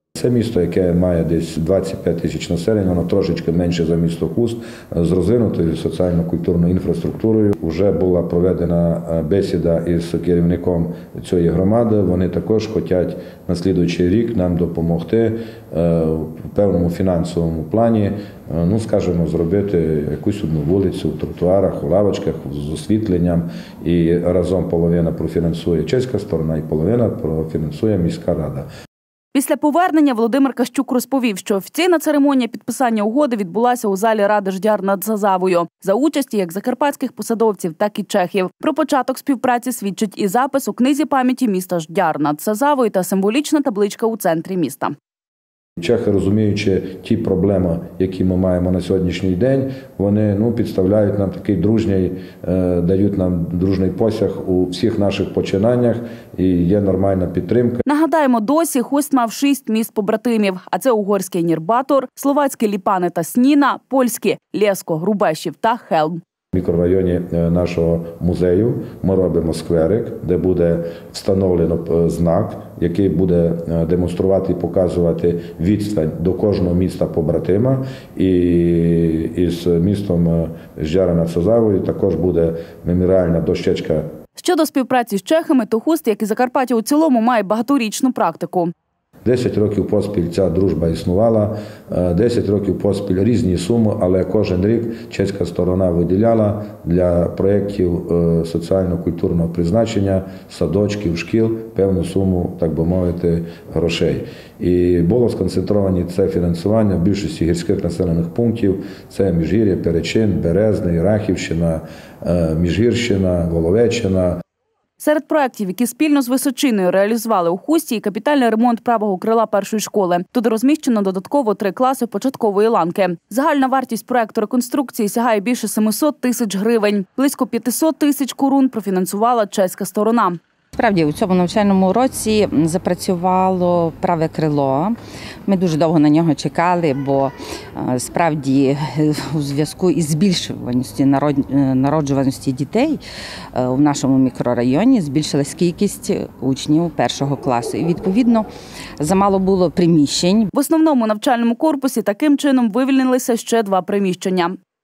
Це місто, яке має десь 25 тисяч населення, воно трошечки менше за місто Хуст з розвинутою соціально-культурною інфраструктурою. Уже була проведена е, бесіда із керівником цієї громади. Вони також хочуть на слідуючий рік нам допомогти е, в певному фінансовому плані. е, Ну, скажімо, зробити якусь одну вулицю в тротуарах, у лавочках з освітленням. І разом половина профінансує чеська сторона, і половина профінансує міська рада. Після повернення Володимир Кащук розповів, що офіційна церемонія підписання угоди відбулася у залі ради Ждяр над Зазавою за участі як закарпатських посадовців, так і чехів. Про початок співпраці свідчить і запис у книзі пам'яті міста Ждяр над Сазавою та символічна табличка у центрі міста. Чехи, розуміючи ті проблеми, які ми маємо на сьогоднішній день, вони ну підставляють нам такий дружній, е, дають нам дружний посяг у всіх наших починаннях, і є нормальна підтримка. Нагадаємо, досі Хуст мав шість міст побратимів. А це угорський Нірбатор, словацькі Ліпани та Сніна, польські Лєско, Грубешів та Хелм. В мікрорайоні е, нашого музею ми робимо скверик, де буде встановлено е, знак, який буде е, демонструвати і показувати відстань до кожного міста побратима. І із містом Ждяра Сазавою також буде меморіальна дощечка Щодо співпраці з чехами, то Хуст, як і Закарпаття у цілому, має багаторічну практику. 10 років поспіль ця дружба існувала, е, 10 років поспіль різні суми, але кожен рік чеська сторона виділяла для проєктів е, соціально-культурного призначення, садочків, шкіл певну суму, так би мовити, грошей. І було сконцентровані це фінансування в більшості гірських населених пунктів. Це Міжгір'я, Перечин, Березний, Рахівщина, е, Міжгірщина, Воловеччина. Серед проєктів, які спільно з Височиною реалізували у Хусті, капітальний ремонт правого крила першої школи. Тут розміщено додатково три класи початкової ланки. Загальна вартість проекту реконструкції сягає більше 700 тисяч гривень. Близько 500 тисяч корун профінансувала чеська сторона. Справді у цьому навчальному році запрацювало праве крило. Ми дуже довго на нього чекали, бо е, справді е, у зв'язку із збільшуваністю е, народжуваності дітей у нашому мікрорайоні збільшилась кількість учнів першого класу. І відповідно замало було приміщень. В основному навчальному корпусі таким чином вивільнилися ще два приміщення.